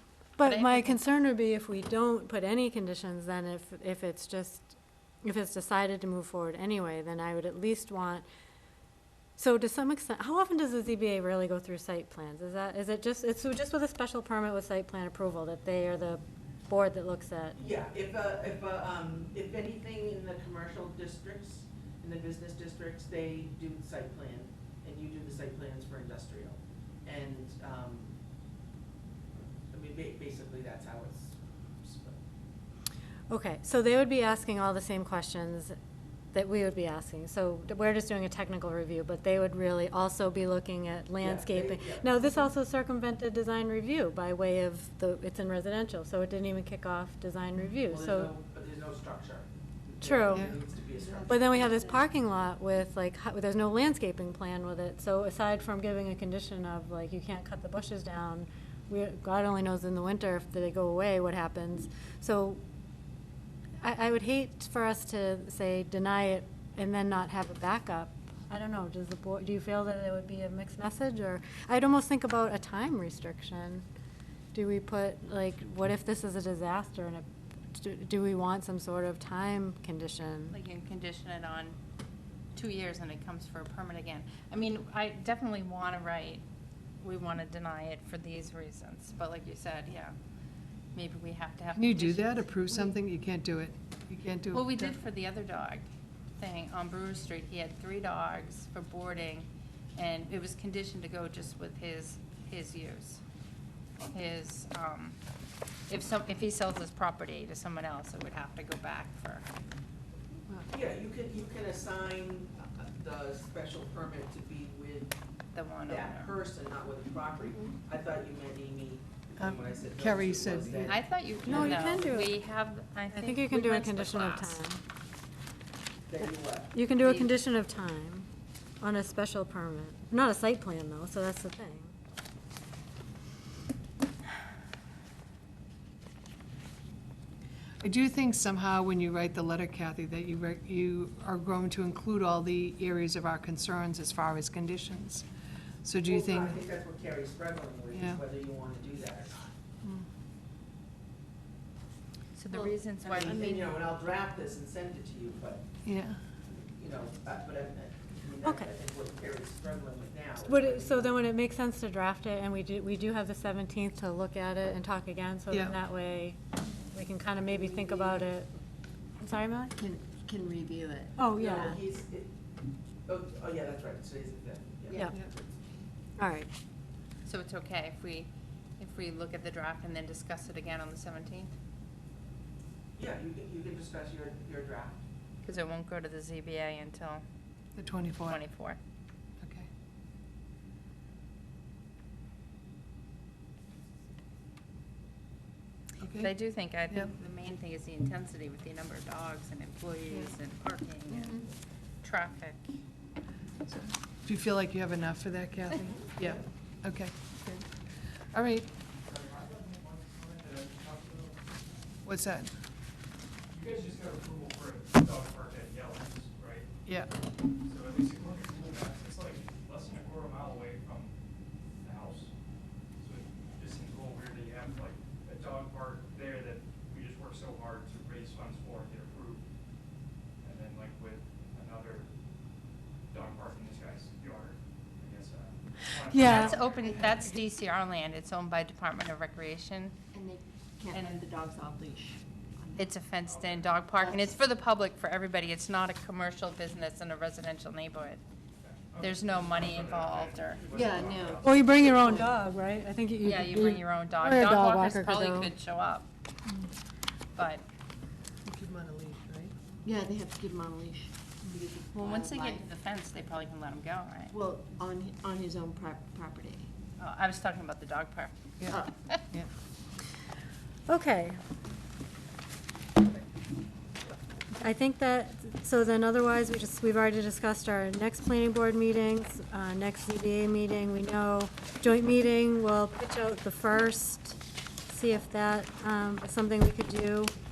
But my concern would be if we don't put any conditions, then if, if it's just, if it's decided to move forward anyway, then I would at least want, so to some extent, how often does the ZBA really go through site plans? Is that, is it just, it's just with a special permit with site plan approval, that they are the board that looks at? Yeah, if, uh, if, uh, um, if anything in the commercial districts, in the business districts, they do the site plan, and you do the site plans for industrial. And, um, I mean, ba- basically, that's how it's split. Okay, so they would be asking all the same questions that we would be asking. So we're just doing a technical review, but they would really also be looking at landscaping. yeah. Now, this also circumvented design review by way of the, it's in residential, so it didn't even kick off design review, Hmm. Well, there's so. no- But there's no structure. True. There needs to be a structure. But then we have this parking lot with like, hu- there's no landscaping plan with it. So aside from giving a condition of like, you can't cut the bushes down, we, God only knows in the winter if they go away, what happens. So I, I would hate for us to say deny it and then not have a backup. I don't know, does the board, do you feel that it would be a mixed message or, I'd almost think about a time restriction. Do we put, like, what if this is a disaster and it, do- do we want some sort of time condition? Like you can condition it on two years and it comes for a permit again. I mean, I definitely want to write, we want to deny it for these reasons, but like you said, yeah, maybe we have to have. Can you do conditions. that, approve We- something? You can't do it. You can't do it. Well, we did for the other dog thing on Brewer Street. He had three dogs for boarding and it was conditioned to go just with his, his use. His, um, if some, if he sells his property to someone else, it would have to go back for, Yeah, you can, you can assign uh, the special permit to be with the Oh, one owner. that person, not with the property. Mm-hmm. I thought you meant Amy, Um, when I said. those Carrie two was said- that- I thought you, No, no, you can do it. we have, I think. I think you can do a went to the condition of class. time. That you uh, what? You can do a You- condition of time on a special permit, not a site plan though, so that's the thing. I do think somehow when you write the letter, Kathy, that you, write- you are going to include all the areas of our concerns as far as conditions. So do you Well, no, think, I think that's what Carrie's struggling with, Yeah. is whether you want to do that or not. So the Well, reasons why, I we mean, made- you know, and I'll draft this and send it to you, but, yeah, you know, uh, but I, I mean, that's, I Okay. think what Carrie's struggling with now. is Would whether it, so you then want- would it make sense to draft it, and we do, we do have the seventeenth to look at it and talk again, so Yeah. then that way, we can kind of maybe think about it. I'm sorry, Millie? Can, can review it. Oh, No, yeah, He's, it, oh, oh, yeah, that's right, today's the fifth, yeah. Yeah. all right, so it's okay if we, if we look at the draft and then discuss it again on the seventeenth? Yeah, you can, you can discuss your, your draft. Because it won't go to the ZBA until the 24. twenty-fourth. Okay. But I Okay, do think, I think Yep. the main thing is the intensity with the number of dogs and employees and parking and traffic. do you feel like you have enough for that, Kathy? Yeah, okay. good. All right. What's that? You guys just got approval for a dog park at Yellis, right? Yeah, So at least if we're approval that, it's like less than a quarter mile away from the house. So it just seems a little weird that you have like a dog park there that we just worked so hard to raise funds for and get approved. And then like with another dog park in this guy's yard, I guess. uh, I don't know. Yeah. That's open, that's DCR land, it's owned by Department of Recreation. And they can't have the dogs on leash. It's a fenced-in dog park, and it's for the public, for everybody. It's not a commercial business in a residential neighborhood. There's no money involved or, Yeah, no. Oh, or you bring your own dog, right? I think you. yeah, you bring your own dog. Or a Dog dog walkers walker could go. probably could show up. But, you could want to leave, right? Yeah, they have to keep him on a leash. because of well, once they get to wildlife. the fence, they probably can let them go, right? Well, on, on his own prop- property. Oh, I was talking about the dog park. Yeah, yeah. Okay. I think that, so then otherwise, we just, we've already discussed our next planning board meetings, uh, next ZBA meeting, we know, joint meeting, we'll pitch out the first, see if that, um, is something we could do,